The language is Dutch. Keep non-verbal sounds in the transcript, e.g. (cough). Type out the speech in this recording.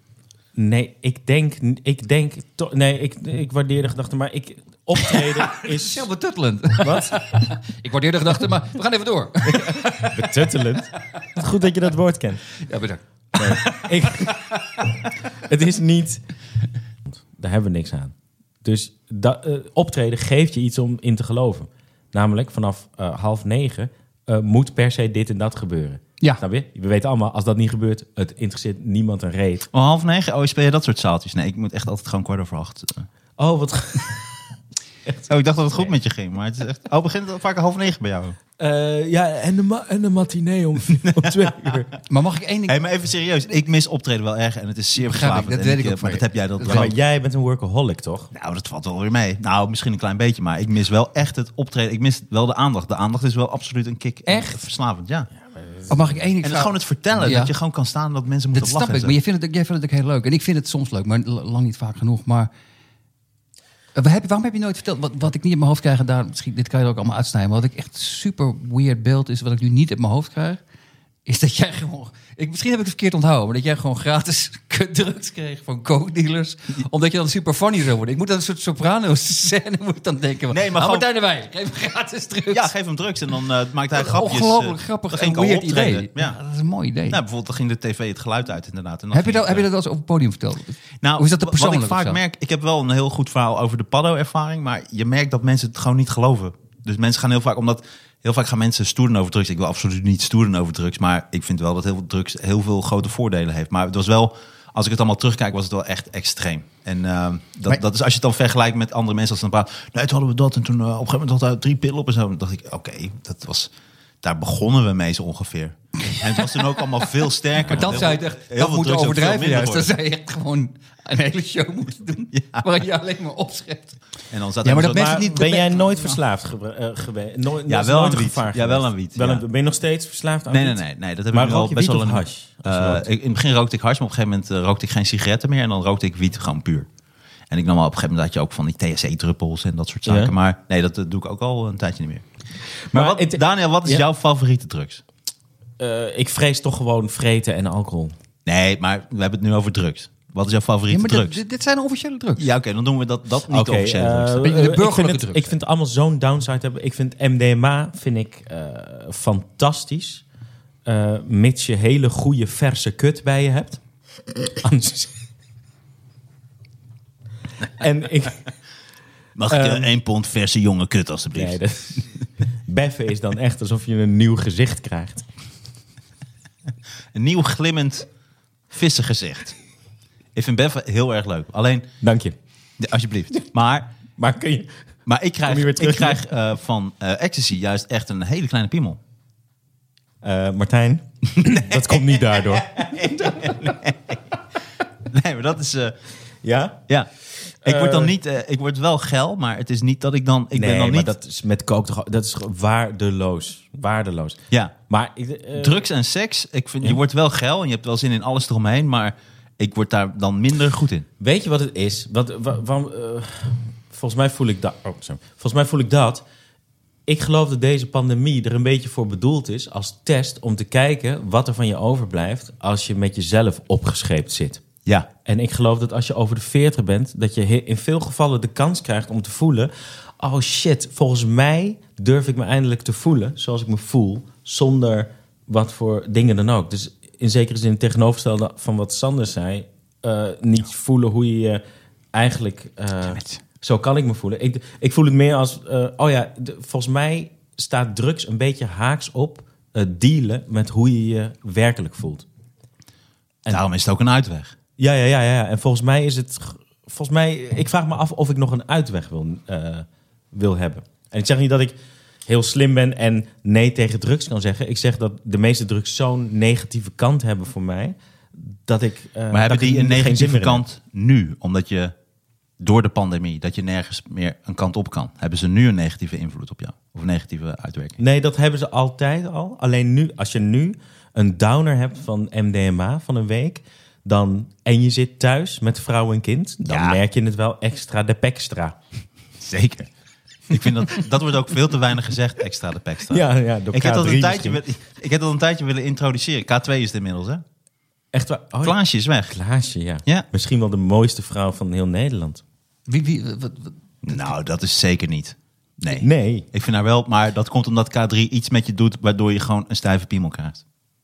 nee ik denk. Ik denk to- nee, ik, ik waardeer de gedachte, maar ik, (laughs) optreden Dat is is. heel betuttelend. Wat? (laughs) ik waardeer de gedachte, maar we gaan even door. Betuttelend. Goed dat je dat woord kent. ja, bedankt. Ik, het is niet. Daar hebben we niks aan. Dus da- eh, optreden geeft je iets om in te geloven. Namelijk vanaf eh, half negen eh, moet per se dit en dat gebeuren. Ja. Snap je? We weten allemaal, als dat niet gebeurt, het interesseert niemand een reet. Om half negen, oh, speel je dat soort zaaltjes? Nee, ik moet echt altijd gewoon kwart over acht. Oh, wat. Oh, ik dacht dat het goed met je ging, maar het is echt... Oh, begint het vaak half negen bij jou? (laughs) Eh, ja, en de, ma- en de matinee om, (laughs) om twee uur. Maar mag ik één ding... Hé, maar even serieus. Ik mis optreden wel erg en het is zeer Begrijp ik, verslavend. dat En weet ik ook eh, van Maar je. dat heb jij dat Ja, maar wel. jij bent een workaholic, toch? Nou, dat valt wel weer mee. Nou, misschien een klein beetje, maar ik mis wel echt het optreden. Ik mis wel de aandacht. De aandacht is wel absoluut een kick. En Echt? Verslavend, ja. Oh, mag ik één ding En vragen? gewoon het vertellen, Ja. dat je gewoon kan staan en dat mensen Dat moeten snap lachen. ik, maar je vindt het, ook- jij vindt het ook heel leuk. En ik vind het soms leuk, maar l- lang niet vaak genoeg. Maar eh, waar heb je- waarom heb je nooit verteld? Wat, wat ik niet in mijn hoofd krijg, en daar, misschien, dit kan je er ook allemaal uitsnijden. Maar wat ik echt super weird beeld is, wat ik nu niet in mijn hoofd krijg, is dat jij gewoon. Ik, misschien heb ik het verkeerd onthouden, maar dat jij gewoon gratis (laughs) kutdrugs kreeg van coke-dealers. Omdat je dan super funny zou worden. Ik moet aan een soort soprano-scène moet ik dan Nee, denken. maar nou, gewoon- Martijn de Wij, geef me gratis drugs. Ja, geef hem drugs en dan eh, maakt hij grapjes. Ongelooflijk eh, grappig dan en ging ik al weird optreden. idee. Ja. Ja, dat is een mooi idee. Nou, bijvoorbeeld, dan ging de tv het geluid uit inderdaad. En dan heb, je ging eh, dat, heb je het, dat wel eens op het podium verteld? Nou, Hoe is dat de Wat ik persoonlijke vaak of zo? merk, ik heb wel een heel goed verhaal over de paddo-ervaring, maar je merkt dat mensen het gewoon niet geloven. Dus mensen gaan heel vaak, omdat heel vaak gaan mensen stoeren over drugs. Ik wil absoluut niet stoeren over drugs, maar ik vind wel dat heel veel drugs heel veel grote voordelen heeft. Maar het was wel, als ik het allemaal terugkijk, was het wel echt extreem. En ehm, dat, Maar- dat is als je het dan vergelijkt met andere mensen, als ze dan praten, nee, toen hadden we dat en toen eh, op een gegeven moment had hij drie pillen op en zo. Dan dacht ik, oké, dat was, daar begonnen we mee zo ongeveer. En het was toen ook allemaal veel sterker. Maar dat Heel zou je veel- echt, heel dat veel moet drugs ook veel overdrijven minder juist. Dan worden. zou je echt gewoon een hele show moeten (laughs) doen. Waar je alleen maar opschrijft. En dan zat Ja, er maar zo'n- dat mensen niet- Ben jij nooit verslaafd gewe- eh, geweest? Nooit- Ja, is wel nooit aan een wiet. gevaar Ja, geweest? wel aan wiet, Wel ja. een- Ben je nog steeds verslaafd aan Nee, nee, wiet? nee, nee. Dat heb Maar ik nu al rook je best wiet wel of een hash, als je Eh, rookt? ik, in het begin rookte ik hash, maar op een gegeven moment eh, rookte ik geen sigaretten meer. En dan rookte ik wiet gewoon puur. En ik nam al op een gegeven moment had je ook van die THC-druppels en dat soort zaken. Ja. Maar nee, dat eh, doe ik ook al een tijdje niet meer. Maar, Maar wat, het- Daniel, wat is Ja. jouw favoriete drugs? Eh, ik vrees toch gewoon vreten en alcohol. Nee, maar we hebben het nu over drugs. Wat is jouw favoriete drugs? dit, dit zijn officiële drugs. Ja, oké, dan doen we dat, dat niet Oké, officieel. eh, drugs. Beetje de eh, ik vind burgerlijke het- drugs. Ik vind het allemaal zo'n downside hebben. Ik vind MDMA vind ik, eh, fantastisch. Eh, mits je hele goede verse kut bij je hebt. (laughs) Anders is- en ik... Mag ik ehm, een één pond verse jonge kut, alstublieft? Nee, dat, (laughs) beffen is dan echt alsof je een nieuw gezicht krijgt. Een nieuw glimmend vissengezicht. ik vind Bev heel erg leuk. Alleen, Dank je. (laughs) alsjeblieft. Maar... Maar kun je... Maar ik Kom krijg, je weer terug? ik krijg eh, van eh, ecstasy juist echt een hele kleine piemel. (laughs) Eh, Martijn, dat komt niet daardoor. Nee, maar dat is... eh, Ja? ja. Ik word dan Eh. niet... eh, ik word wel geil, maar het is niet dat ik dan... Ik ben dan maar niet... dat is met coke toch... Dat is gewoon waardeloos. Waardeloos. Ja. Maar... ik- eh, Drugs en seks, ik vind, je wordt wel geil en je hebt wel zin in alles eromheen, maar ik word daar dan minder goed in. Weet je wat het is? Wat, wa- waarom, eh, volgens mij voel ik dat. Oh, sorry. Volgens mij voel ik dat. ik geloof dat deze pandemie er een beetje voor bedoeld is als test om te kijken wat er van je overblijft als je met jezelf opgescheept zit. Ja. En ik geloof dat als je over de 40 bent, dat je he- in veel gevallen de kans krijgt om te voelen: oh shit, volgens mij durf ik me eindelijk te voelen zoals ik me voel, zonder wat voor dingen dan ook. Dus in zekere zin het tegenovergestelde van wat Sander zei: eh, niet voelen hoe je je eigenlijk. eh, zo kan ik me voelen. Ik, ik voel het meer als: eh, oh ja, de- volgens mij staat drugs een beetje haaks op het dealen met hoe je je werkelijk voelt. En daarom is het ook een uitweg. Ja, ja, ja, ja. En volgens mij is het. Volgens mij, ik vraag me af of ik nog een uitweg wil, eh, wil hebben. En ik zeg niet dat ik heel slim ben en nee tegen drugs kan zeggen. Ik zeg dat de meeste drugs zo'n negatieve kant hebben voor mij. Dat ik. eh, dat Maar hebben ik er die een geen zin negatieve meer in heb. kant nu? Omdat je door de pandemie, dat je nergens meer een kant op kan. Hebben ze nu een negatieve invloed op jou? Of een negatieve uitwerking? Nee, dat hebben ze altijd al. Alleen nu, als je nu een downer hebt van MDMA van een week. Dan, en je zit thuis met vrouw en kind. Dan Ja. merk je het wel extra de pekstra. Zeker. Ik vind dat, dat wordt ook veel te weinig gezegd, extra de pekstra. Ja, ja, door ik, heb dat K3 een tijdje, misschien. wil- ik heb dat een tijdje willen introduceren. K2 is het inmiddels, hè? Echt waar. Oh, ja. Klaasje is weg. Klaasje, ja. Ja. Misschien wel de mooiste vrouw van heel Nederland. Wie, wie, wat, wat- Nou, dat is zeker niet. Nee. Nee. Ik vind haar wel, maar dat komt omdat K3 iets met je doet... waardoor je gewoon een stijve piemel krijgt.